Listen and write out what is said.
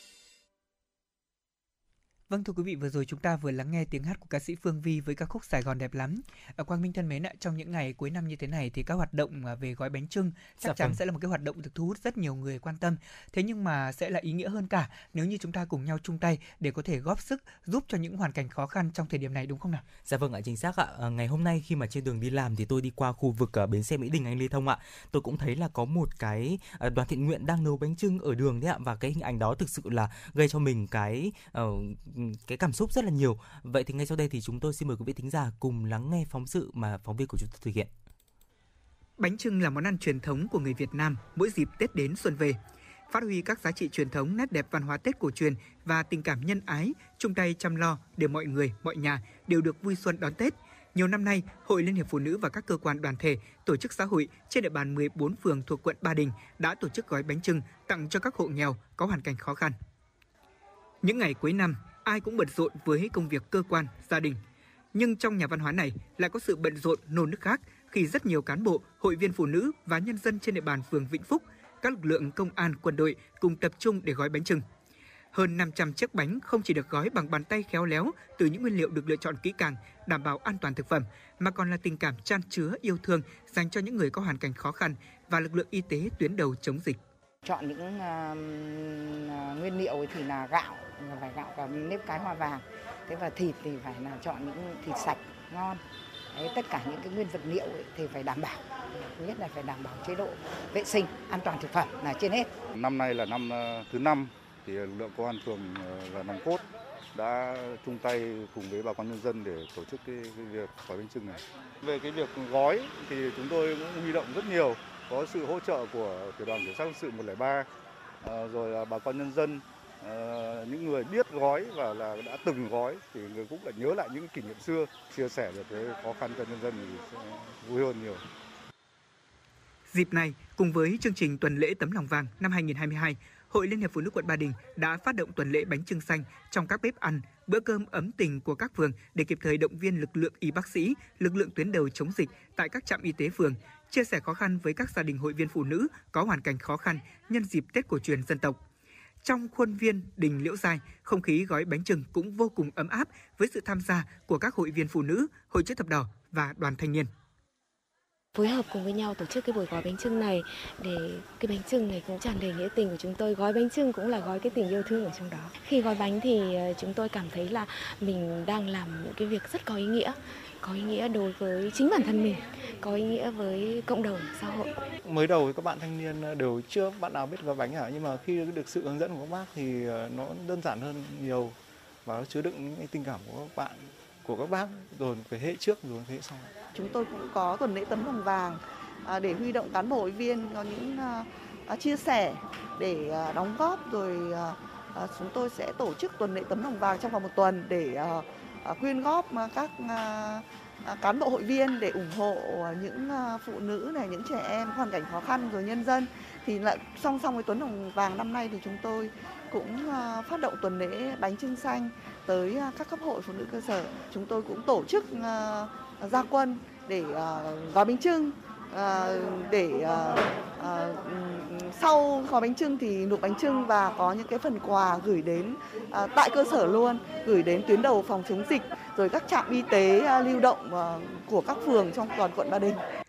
Vâng thưa quý vị, vừa rồi chúng ta vừa lắng nghe tiếng hát của ca sĩ Phương Vi với ca khúc Sài Gòn đẹp lắm. Ở Quang Minh thân mến ạ, trong những ngày cuối năm như thế này thì các hoạt động à, về gói bánh trưng chắc Dạ chắn vâng. sẽ là một cái hoạt động được thu hút rất nhiều người quan tâm. Thế nhưng mà sẽ là ý nghĩa hơn cả nếu như chúng ta cùng nhau chung tay để có thể góp sức giúp cho những hoàn cảnh khó khăn trong thời điểm này đúng không nào? Dạ vâng ạ, chính xác ạ. À, ngày hôm nay khi mà trên đường đi làm thì tôi đi qua khu vực ở bến xe Mỹ Đình anh Lê Thông ạ. Tôi cũng thấy là có một cái à, đoàn thiện nguyện đang nấu bánh trưng ở đường đấy ạ và cái hình ảnh đó thực sự là gây cho mình cái ờ, Ừ, cái cảm xúc rất là nhiều. Vậy thì ngay sau đây thì chúng tôi xin mời quý vị thính giả cùng lắng nghe phóng sự mà phóng viên của chúng tôi thực hiện. Bánh trưng là món ăn truyền thống của người Việt Nam mỗi dịp Tết đến xuân về. Phát huy các giá trị truyền thống, nét đẹp văn hóa Tết cổ truyền và tình cảm nhân ái, chung tay chăm lo để mọi người, mọi nhà đều được vui xuân đón Tết. Nhiều năm nay, Hội Liên hiệp Phụ nữ và các cơ quan đoàn thể, tổ chức xã hội trên địa bàn 14 phường thuộc quận Ba Đình đã tổ chức gói bánh trưng tặng cho các hộ nghèo có hoàn cảnh khó khăn. Những ngày cuối năm, ai cũng bận rộn với công việc cơ quan, gia đình. Nhưng trong nhà văn hóa này lại có sự bận rộn nôn nức khác khi rất nhiều cán bộ, hội viên phụ nữ và nhân dân trên địa bàn phường Vĩnh Phúc, các lực lượng công an, quân đội cùng tập trung để gói bánh trưng. Hơn 500 chiếc bánh không chỉ được gói bằng bàn tay khéo léo từ những nguyên liệu được lựa chọn kỹ càng, đảm bảo an toàn thực phẩm, mà còn là tình cảm chan chứa yêu thương dành cho những người có hoàn cảnh khó khăn và lực lượng y tế tuyến đầu chống dịch chọn những à, nguyên liệu thì là gạo phải gạo cả nếp cái hoa vàng. Thế và thịt thì phải là chọn những thịt sạch ngon. Đấy, tất cả những cái nguyên vật liệu ấy thì phải đảm bảo. Thứ nhất là phải đảm bảo chế độ vệ sinh an toàn thực phẩm là trên hết. Năm nay là năm ờ, thứ năm thì lực lượng công an phường ờ, là nòng cốt đã chung tay cùng với bà con nhân dân để tổ chức cái, cái việc gói bánh trưng này. Về cái việc gói thì chúng tôi cũng huy động rất nhiều, có sự hỗ trợ của tiểu đoàn cảnh sát sự 103 ờ, rồi là bà con nhân dân ờ, những người biết gói và là đã từng gói thì người cũng lại nhớ lại những kỷ niệm xưa, chia sẻ được cái khó khăn cho nhân dân thì sẽ vui hơn nhiều. Dịp này, cùng với chương trình tuần lễ tấm lòng vàng năm 2022, Hội Liên hiệp Phụ nữ quận Ba Đình đã phát động tuần lễ bánh trưng xanh trong các bếp ăn, bữa cơm ấm tình của các phường để kịp thời động viên lực lượng y bác sĩ, lực lượng tuyến đầu chống dịch tại các trạm y tế phường, chia sẻ khó khăn với các gia đình hội viên phụ nữ có hoàn cảnh khó khăn nhân dịp Tết cổ truyền dân tộc. Trong khuôn viên đình Liễu Giai, không khí gói bánh trưng cũng vô cùng ấm áp với sự tham gia của các hội viên phụ nữ, hội chữ thập đỏ và đoàn thanh niên. phối hợp cùng với nhau tổ chức cái buổi gói bánh trưng này để cái bánh trưng này cũng tràn đầy nghĩa tình của chúng tôi gói bánh trưng cũng là gói cái tình yêu thương ở trong đó khi gói bánh thì ờ, chúng tôi cảm thấy là mình đang làm những cái việc rất có ý nghĩa có ý nghĩa đối với chính bản thân mình có ý nghĩa với cộng đồng xã hội. Mới đầu thì các bạn thanh niên đều chưa bạn nào biết gói bánh cả nhưng mà khi được sự hướng dẫn của các bác thì ờ, nó đơn giản hơn nhiều và nó chứa đựng những cái tình cảm của các bạn của các bác rồi về hệ trước rồi thế hệ sau. Chúng tôi cũng có tuần lễ tấm lòng vàng à, để huy động cán bộ hội viên có những à, à, chia sẻ để à, đóng góp rồi chúng tôi sẽ tổ chức tuần lễ tấm lòng vàng trong vòng một tuần để À, quyên góp à, các à, cán bộ hội viên để ủng hộ những phụ nữ này, những trẻ em hoàn cảnh khó khăn rồi nhân dân thì lại song song với tuần hồng vàng năm nay thì chúng tôi cũng phát động tuần lễ bánh trưng xanh tới các cấp hội phụ nữ cơ sở. Chúng tôi cũng tổ chức gia quân để gói bánh trưng Ờ, để à, à, sau gói bánh trưng thì nộp bánh trưng và có những cái phần quà gửi đến à, tại cơ sở luôn gửi đến tuyến đầu phòng chống dịch rồi các trạm y tế à, lưu động à, của các phường trong toàn quận Ba Đình.